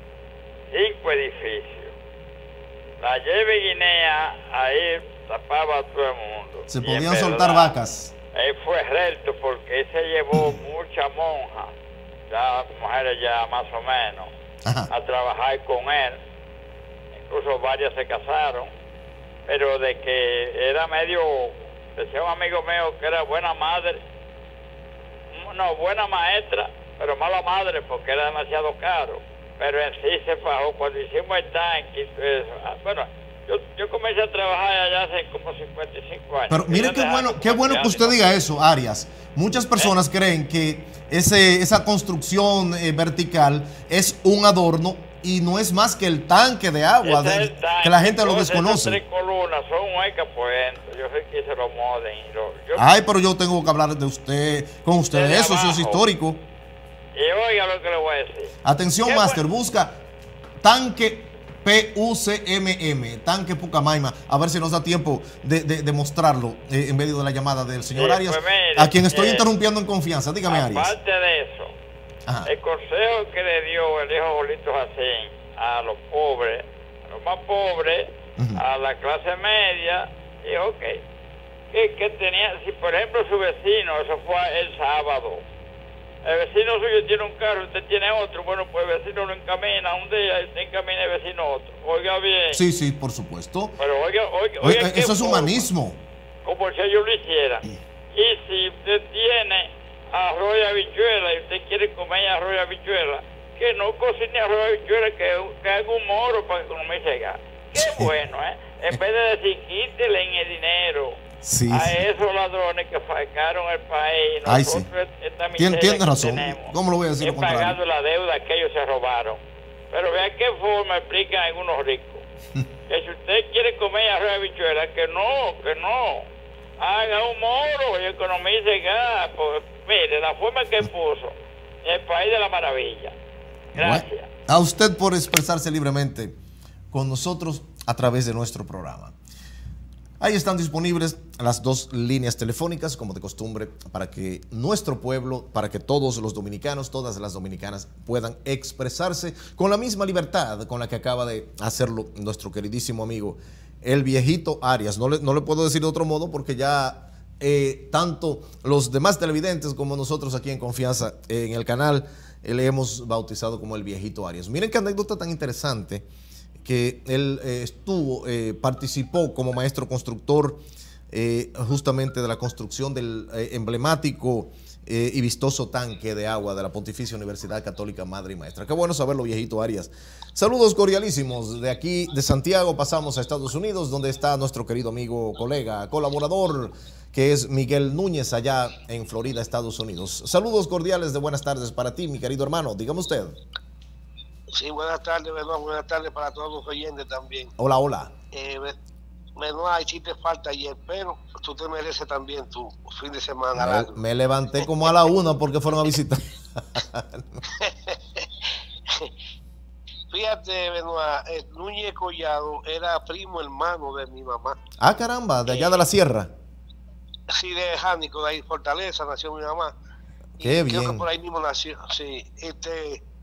cinco edificios. La lleve Guinea, ahí tapaba a todo el mundo. Se podían soltar vacas. Él fue recto porque él se llevó muchas monjas, ya mujeres ya más o menos, a trabajar con él. Incluso varias se casaron, pero de que era medio, decía un amigo mío que era buena madre, no, buena maestra, pero mala madre porque era demasiado caro. Pero en sí se fajó cuando hicimos el tanque. Ah, bueno, yo, comencé a trabajar allá hace como 55 años. Pero mire qué bueno, qué bueno que usted diga eso, Arias. Muchas personas creen que ese, esa construcción eh, vertical es un adorno y no es más que el tanque de agua, que la gente lo desconoce. tres columnas son yo sé que se lo moden. Ay, pero yo tengo que hablar de usted, con usted eso, eso es histórico. Y oiga lo que le voy a decir. Atención, Master, busca tanque PUCMM, Tanque Pucamaima. A ver si nos da tiempo de, mostrarlo eh, en medio de la llamada del señor Arias, pues a quien estoy interrumpiendo en confianza. Dígame, Arias. Aparte de eso, el consejo que le dio el hijo Bolito Jacín a los pobres, a los más pobres, a la clase media, y ok, que, que tenía, si por ejemplo su vecino, eso fue el sábado, el vecino suyo tiene un carro, usted tiene otro, bueno, pues el vecino lo encamina un día usted encamina el vecino otro. Oiga bien. Sí, sí, por supuesto. Pero oiga, oiga, oiga eso es humanismo. Como si ellos lo hicieran. Y si usted tiene arroz y habichuela y usted quiere comer arroz y habichuela, que no cocine arroz y habichuela, que, que haga un moro para que economizar gas. Qué bueno, ¿eh? En vez de decir, quítele en el dinero a esos ladrones que falcaron el país. Ay, sí. Tiene, razón. ¿Cómo lo voy a decir? pagando la deuda que ellos se robaron. Pero vea qué forma explican algunos ricos. que si usted quiere comer arroz de bichuela, que no, que no. Haga un moro y economice gas. Pues, mire, la forma que puso el país de la maravilla. Gracias. a usted por expresarse libremente con nosotros a través de nuestro programa. Ahí están disponibles las dos líneas telefónicas, como de costumbre, para que nuestro pueblo, para que todos los dominicanos, todas las dominicanas puedan expresarse con la misma libertad con la que acaba de hacerlo nuestro queridísimo amigo, el viejito Arias. No le, no le puedo decir de otro modo porque ya eh, tanto los demás televidentes como nosotros aquí en Confianza en el canal eh, le hemos bautizado como el viejito Arias. Miren qué anécdota tan interesante que él eh, estuvo, eh, participó como maestro constructor eh, justamente de la construcción del emblemático y vistoso tanque de agua de la Pontificia Universidad Católica Madre y Maestra. Qué bueno saberlo, viejito Arias. Saludos cordialísimos. De aquí, de Santiago, pasamos a Estados Unidos, donde está nuestro querido amigo, colega, colaborador, que es Miguel Núñez, allá en Florida, Estados Unidos. Saludos cordiales de buenas tardes para ti, mi querido hermano. Dígame usted. Sí, buenas tardes, Benoit. Buenas tardes para todos los oyentes también. Hola, hola. Eh, Benoit, hiciste falta ayer, pero tú te mereces también tu fin de semana. Me, levanté como a la una porque fueron a visitar. Fíjate, Benoit, eh, Núñez Collado era primo hermano de mi mamá. Ah, caramba, de allá de la sierra. Sí, de Jánico, de ahí Fortaleza, nació mi mamá. Qué bien. Creo que por ahí mismo nació, sí. Este,